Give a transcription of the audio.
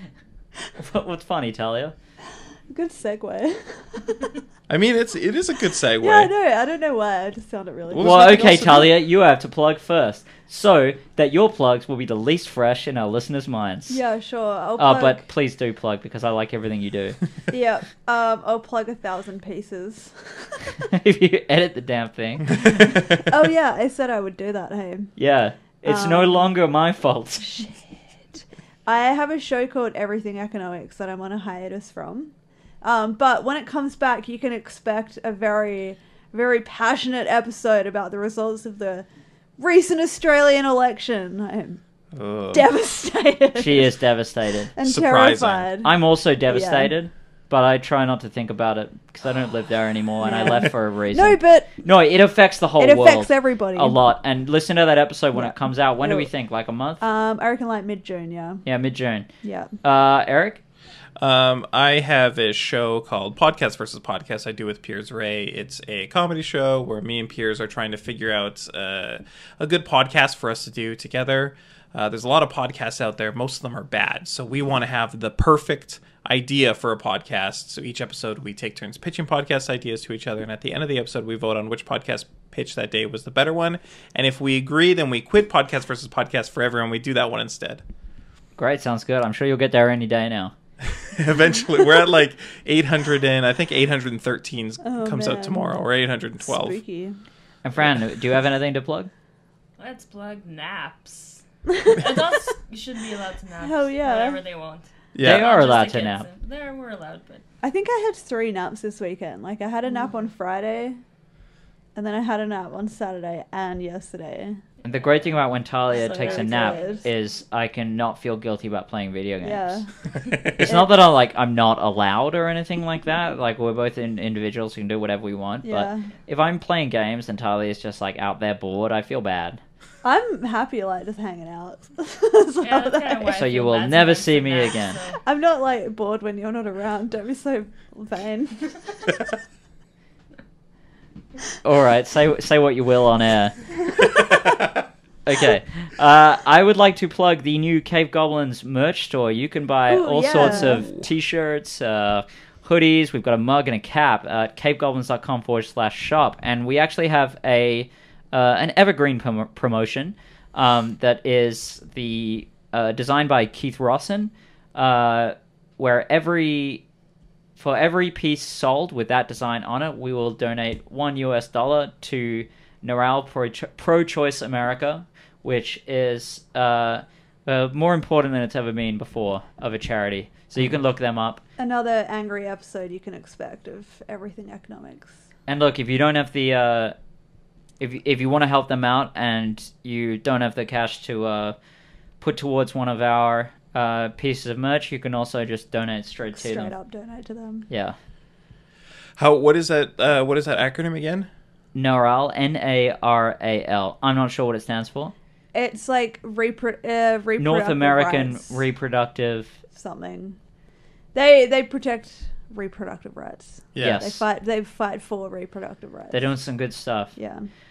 what's funny, Talia? Good segue. I mean, it's it is a good segue. yeah, I know. I don't know why. I just found it really. What was Well, nothing okay, else to do. Talia, you have to plug first, so that your plugs will be the least fresh in our listeners' minds. Yeah, sure. I'll Uh, plug. but please do plug because I like everything you do. yeah, um, I'll plug a thousand pieces. if you edit the damn thing, oh yeah, I said I would do that. Hey, yeah, it's no Um, longer my fault. I have a show called Everything Economics that I'm on a hiatus from, um, but when it comes back, you can expect a very, very passionate episode about the results of the recent Australian election. I'm Ugh. devastated. Oh. she is devastated. and Surprising. terrified. I'm also devastated, but I try not to think about it because I don't live there anymore, and I Yeah. left for a reason. no, but No, it affects the whole it world affects everybody a lot. And listen to that episode when Yeah. it comes out. When do we It'll- think? Like a month? Um, I reckon like mid June. Yeah, yeah, mid June. yeah. Uh, Eric. Um, I have a show called Podcast versus Podcast I do with Piers Ray. It's a comedy show where me and Piers are trying to figure out uh, a good podcast for us to do together. Uh, there's a lot of podcasts out there. Most of them are bad. So we want to have the perfect idea for a podcast. So each episode, we take turns pitching podcast ideas to each other. And at the end of the episode, we vote on which podcast pitch that day was the better one. And if we agree, then we quit Podcast versus Podcast forever and we do that one instead. Great, sounds good. I'm sure you'll get there any day now. Eventually, we're at like 800 and I think 813 Oh, comes out man. tomorrow or 812. Spooky. And Fran, do you have anything to plug? Let's plug naps. Adults should be allowed to nap. Hell yeah. Whatever they want. Yeah, They are Just the allowed to kids. nap. There we're allowed, but I think I had three naps this weekend. Like I had a Mm. nap on Friday, and then I had a nap on Saturday and yesterday. And the great thing about when Talia So takes a very nap good. is I can not feel guilty about playing video games. Yeah, It's not that I like I'm not allowed or anything like that. Like we're both in individuals who can do whatever we want. Yeah. But if I'm playing games and Talia's just like out there bored, I feel bad. I'm happy like just hanging out. That's yeah, all that's kind that- of why. I So feel you will bad never sometimes see for me naps, again. so- I'm not like bored when you're not around. Don't be so vain. All right, say say what you will on air. Okay, uh, I would like to plug the new Cave Goblins merch store. You can buy Ooh, all yeah. sorts of t-shirts, uh, hoodies. We've got a mug and a cap at cavegoblins.com forward slash shop, and we actually have a uh, an evergreen prom- promotion um, that is the uh, designed by Keith Rawson, uh, where every for every piece sold with that design on it, we will donate one US dollar to Noral Pro, Pro Choice America, which is uh, uh, more important than it's ever been before of a charity. So you can look them up. Another angry episode you can expect of everything economics. And look, if you don't have the, uh, if if you want to help them out and you don't have the cash to uh, put towards one of our uh, pieces of merch, you can also just donate straight to them. Straight up donate to them. Yeah. How what is that uh, what is that acronym again? NARAL, N A R A L. I'm not sure what it stands for. It's like repro- uh, reproductive North American rights, Reproductive. something. They they protect reproductive rights. Yes. They fight. They fight for reproductive rights. They're doing some good stuff. Yeah.